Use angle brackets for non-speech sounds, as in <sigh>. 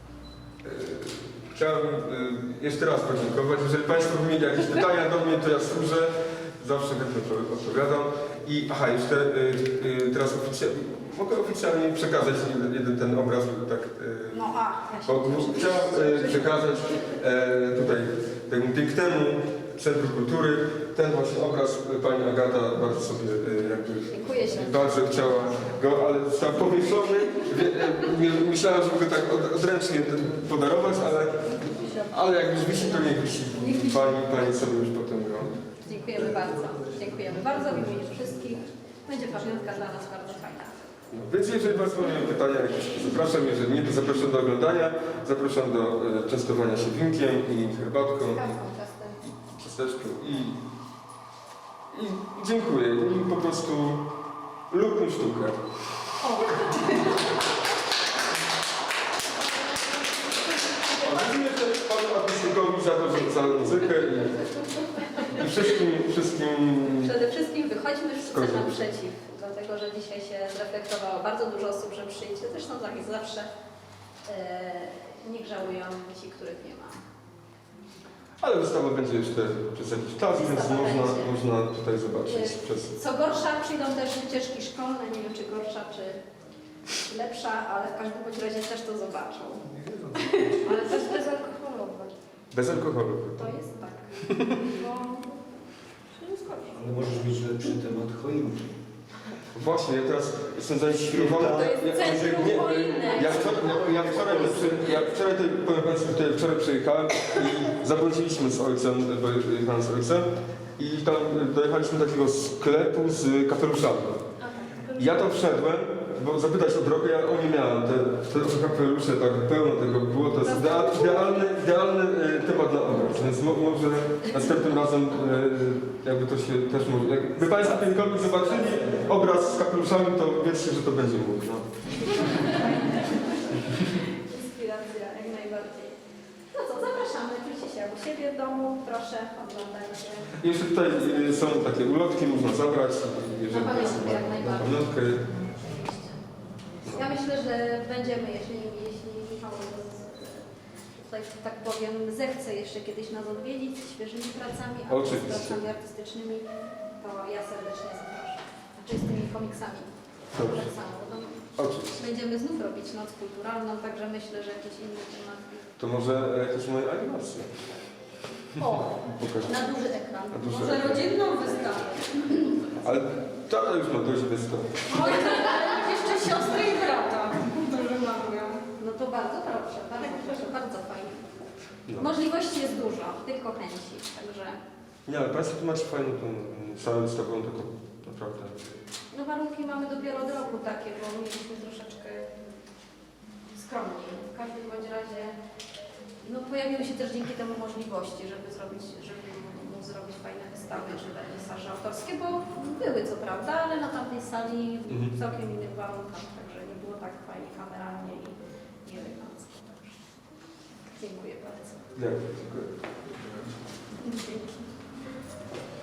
e, chciałem e, jeszcze raz podziękować. Jeżeli Państwo mieli jakieś pytania do mnie, to ja służę. Zawsze chętnie odpowiadam. I aha, jeszcze e, teraz oficjalnie, mogę oficjalnie przekazać jeden, jeden ten obraz, tak No a, ja Bo chciałem przekazać tutaj temu pięknemu Centrum Kultury ten właśnie obraz e, pani Agata bardzo sobie e, jakby bardzo chciała go, ale został powieszony. Wie, nie, myślałem, żeby go tak od, odręcznie podarować, ale, ale jak już wisi, to niech wisi. Pani, pani sobie już potem go. Dziękujemy bardzo. Dziękujemy bardzo w imieniu wszystkich. Będzie pamiątka dla nas bardzo fajna. No, więc jeżeli Państwo mają pytania jakieś, zapraszam, jeżeli nie, to zapraszam do oglądania, zapraszam do częstowania się winkiem i herbatką. I, i dziękuję. I po prostu lubmy sztukę. Dziękuję też panu artystykowi za to, że za muzykę i, i wszystkim, wszystkim Przede wszystkim sztuce Zgodzę. naprzeciw, dlatego że dzisiaj się zreflektowało bardzo dużo osób, że przyjdzie. Zresztą tak jest zawsze. E, niech żałują ci, których nie ma. Ale wystawa będzie jeszcze przez jakiś czas, więc Wystawa można, będzie. można tutaj zobaczyć przez... Co gorsza, przyjdą też wycieczki szkolne. Nie wiem, czy gorsza, czy lepsza, ale w każdym bądź razie też to zobaczą. Ale też bezalkoholowe. Bez alkoholu. To jest tak. <laughs> Bo to jest gorsza. Ale możesz mieć lepszy temat choinki. Właśnie, ja teraz jestem zainspirowany. To jest Ja- ja- centrum nie. Ja wczoraj, ja, ja wczoraj, ja wczoraj tutaj, powiem Państwu, tutaj wczoraj przyjechałem i zabłądziliśmy z ojcem, bo jechałem z ojcem i tam dojechaliśmy do takiego sklepu z kapeluszami. Ja tam wszedłem, bo zapytać o drogę, ja o nie miałem. Te, te kapelusze, tak pełno tego było. To jest idea, idealny, idealny e, temat na obraz, więc mo, może następnym razem e, jakby to się też może... Jakby Państwo kiedykolwiek zobaczyli obraz z kapeluszami, to wiedzcie, że to będzie mój. No. Inspiracja, jak najbardziej. No co, zapraszamy, czujcie się jak u siebie w domu, proszę, oglądajcie. Jeszcze tutaj e, są takie ulotki, można zabrać. Jeżeli Na pamiątkę, jak najbardziej. Pamiątkę. Ja myślę, że będziemy, jeśli, jeśli Michał tutaj, że tak powiem, zechce jeszcze kiedyś nas odwiedzić z świeżymi pracami, albo z Oczywiście. pracami artystycznymi, to ja serdecznie zapraszam. Znaczy z tymi komiksami. Dobrze. Bo tam Oczywiście. Będziemy znów robić noc kulturalną, także myślę, że jakiś inny temat. To może e, jakieś moje animacje. O, <laughs> Pokażę. na duży ekran. Na duży Może ekran. rodzinną wystawę. Ale tata już ma dość. Oj, to jeszcze siostry i brata, którzy malują. No to bardzo proszę, bardzo proszę, bardzo fajnie. No. Możliwości jest dużo, tylko chęci, także Nie, ale Państwo tu macie fajną tą salę wystawową, taką naprawdę. no warunki mamy dopiero od roku takie, bo mieliśmy troszeczkę skromniej. W każdym bądź razie no pojawiły się też dzięki temu możliwości, żeby zrobić, żeby móc zrobić fajne wystawy czy wernisaże autorskie, bo były co prawda, ale na tamtej sali w Mhm. całkiem innych warunkach, także nie było tak fajnie kameralnie i, i elegancko. Dziękuję bardzo. Dziękuję.